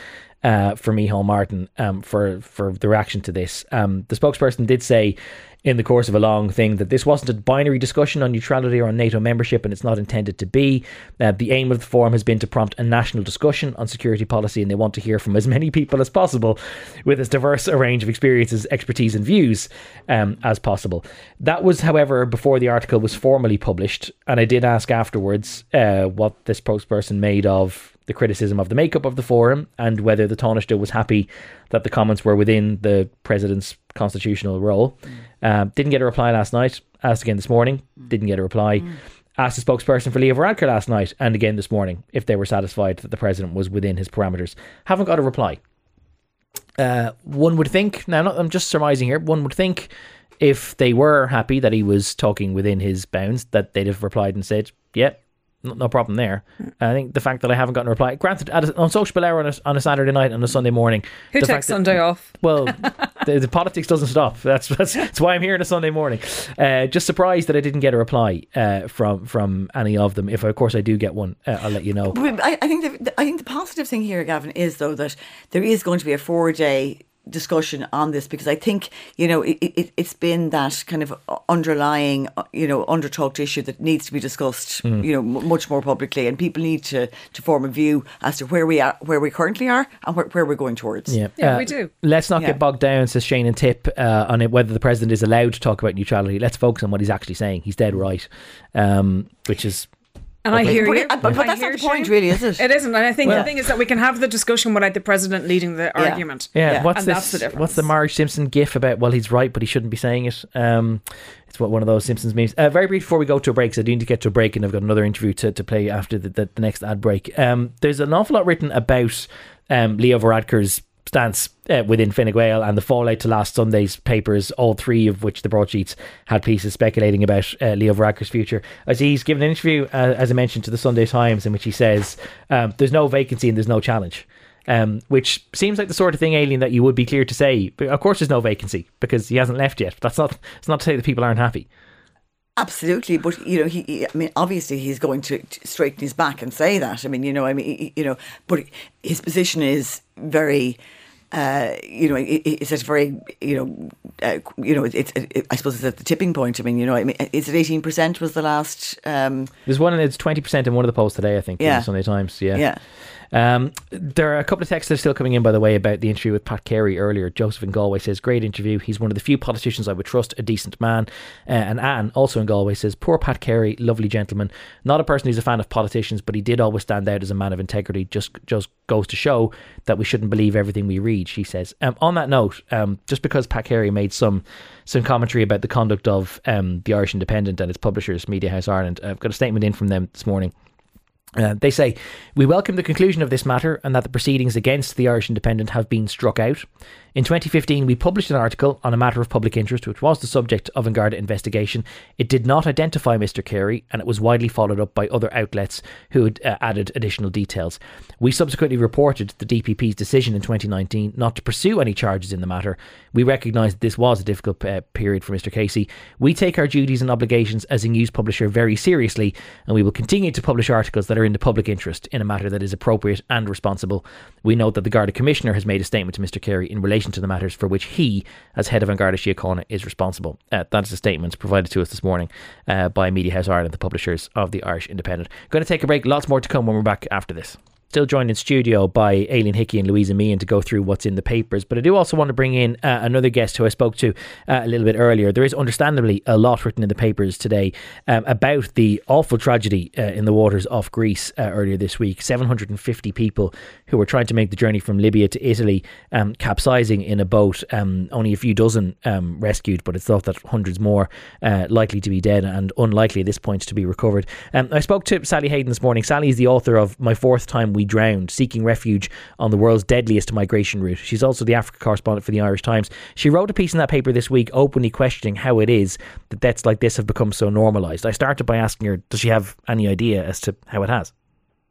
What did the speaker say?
uh, for Micheál Martin um, for for the reaction to this. Um, the spokesperson did say in the course of a long thing that this wasn't a binary discussion on neutrality or on NATO membership, and it's not intended to be. Uh, the aim of the forum has been to prompt a national discussion on security policy, and they want to hear from as many people as possible with as diverse a range of experiences, expertise, and views um, as possible. That was, however, before the article was formally published, and I did ask afterwards uh, what this spokesperson made of the criticism of the makeup of the forum and whether the Taoiseach was happy that the comments were within the president's constitutional role. Um, didn't get a reply last night. Asked again this morning. Didn't get a reply. Asked the spokesperson for Leo Varadkar last night and again this morning if they were satisfied that the president was within his parameters. Haven't got a reply. Uh, one would think, now not, I'm just surmising here, one would think if they were happy that he was talking within his bounds, that they'd have replied and said, yeah, no, no problem there. I think the fact that I haven't gotten a reply, granted, at a, on social hour on a, on a Saturday night and a Sunday morning, Who the takes fact that- Sunday off? well, the, the, politics doesn't stop. That's, that's, that's why I'm here on a Sunday morning. Uh, just surprised that I didn't get a reply uh, from from any of them. If of course I do get one, uh, I'll let you know. I, I think the, I think the positive thing here, Gavan, is though that there is going to be a four day discussion on this because I think you know it, it, has been that kind of underlying you know undertalked issue that needs to be discussed mm. you know m- much more publicly and people need to to form a view as to where we are where we currently are and where, where we're going towards. Yeah, yeah uh, we do. let's not yeah. get bogged down says Shane and Tip uh, on it whether the president is allowed to talk about neutrality. Let's focus on what he's actually saying. He's dead right. Um, which is and I hear but, you. But, but that's not the point, really, is it? It isn't. And I think well, the thing is that we can have the discussion without the president leading the yeah. argument. Yeah. yeah. What's and this? The what's the Marge Simpson gif about? Well, he's right, but he shouldn't be saying it. Um, it's what one of those Simpsons memes. Uh, very brief before we go to a break, because I do need to get to a break, and I've got another interview to, to play after the, the, the next ad break. Um, there's an awful lot written about um, Leo Varadkar's stance uh, within Fine Gael and the fallout to last Sunday's papers, all three of which the broadsheets had pieces speculating about uh, Leo Varadkar's future. As he's given an interview, uh, as I mentioned, to the Sunday Times, in which he says um, there's no vacancy and there's no challenge. Um, which seems like the sort of thing, Aileen, that you would be clear to say. But of course, there's no vacancy because he hasn't left yet. That's not. It's not to say that people aren't happy. Absolutely, but you know, he, I mean, obviously, he's going to straighten his back and say that. I mean, you know, I mean, you know, but his position is very uh, you know, it, it's at very, you know, uh, you know, it's. It, I suppose it's at the tipping point. I mean, you know, I mean, is it eighteen percent was the last? Um, There's one, and it's twenty percent in one of the polls today. I think. Yeah. Sunday Times. Yeah. Yeah. Um, there are a couple of texts that are still coming in, by the way, about the interview with Pat Carey earlier. Joseph in Galway says, Great interview. He's one of the few politicians I would trust, a decent man. Uh, and Anne, also in Galway, says, Poor Pat Carey, lovely gentleman. Not a person who's a fan of politicians, but he did always stand out as a man of integrity. Just, just goes to show that we shouldn't believe everything we read, she says. Um, on that note, um, just because Pat Carey made some some commentary about the conduct of um, the Irish Independent and its publishers, Mediahuis Ireland, I've got a statement in from them this morning. Uh, they say, We welcome the conclusion of this matter and that the proceedings against the Irish Independent have been struck out. In 2015, we published an article on a matter of public interest, which was the subject of An Garda investigation. It did not identify Mr. Carey, and it was widely followed up by other outlets who had uh, added additional details. We subsequently reported the DPP's decision in 2019 not to pursue any charges in the matter. We recognise that this was a difficult uh, period for Mr. Casey. We take our duties and obligations as a news publisher very seriously, and we will continue to publish articles that are in the public interest in a matter that is appropriate and responsible. We note that the Garda Commissioner has made a statement to Mr. Carey in relation to the matters for which he, as head of An Garda Síochána, is responsible. Uh, that is the statement provided to us this morning uh, by Mediahuis Ireland, the publishers of the Irish Independent. Going to take a break. Lots more to come when we're back after this. Still joined in studio by Aileen Hickie and Louisa Meehan to go through what's in the papers. But I do also want to bring in uh, another guest who I spoke to uh, a little bit earlier. There is understandably a lot written in the papers today um, about the awful tragedy uh, in the waters off Greece uh, earlier this week. 750 people who were trying to make the journey from Libya to Italy um, capsizing in a boat. Um, only a few dozen um, rescued, but it's thought that hundreds more uh, likely to be dead and unlikely at this point to be recovered. Um, I spoke to Sally Hayden this morning. Sally is the author of My Fourth Time We drowned, seeking refuge on the world's deadliest migration route. She's also the Africa correspondent for the Irish Times. She wrote a piece in that paper this week openly questioning how it is that deaths like this have become so normalised. I started by asking her, does she have any idea as to how it has?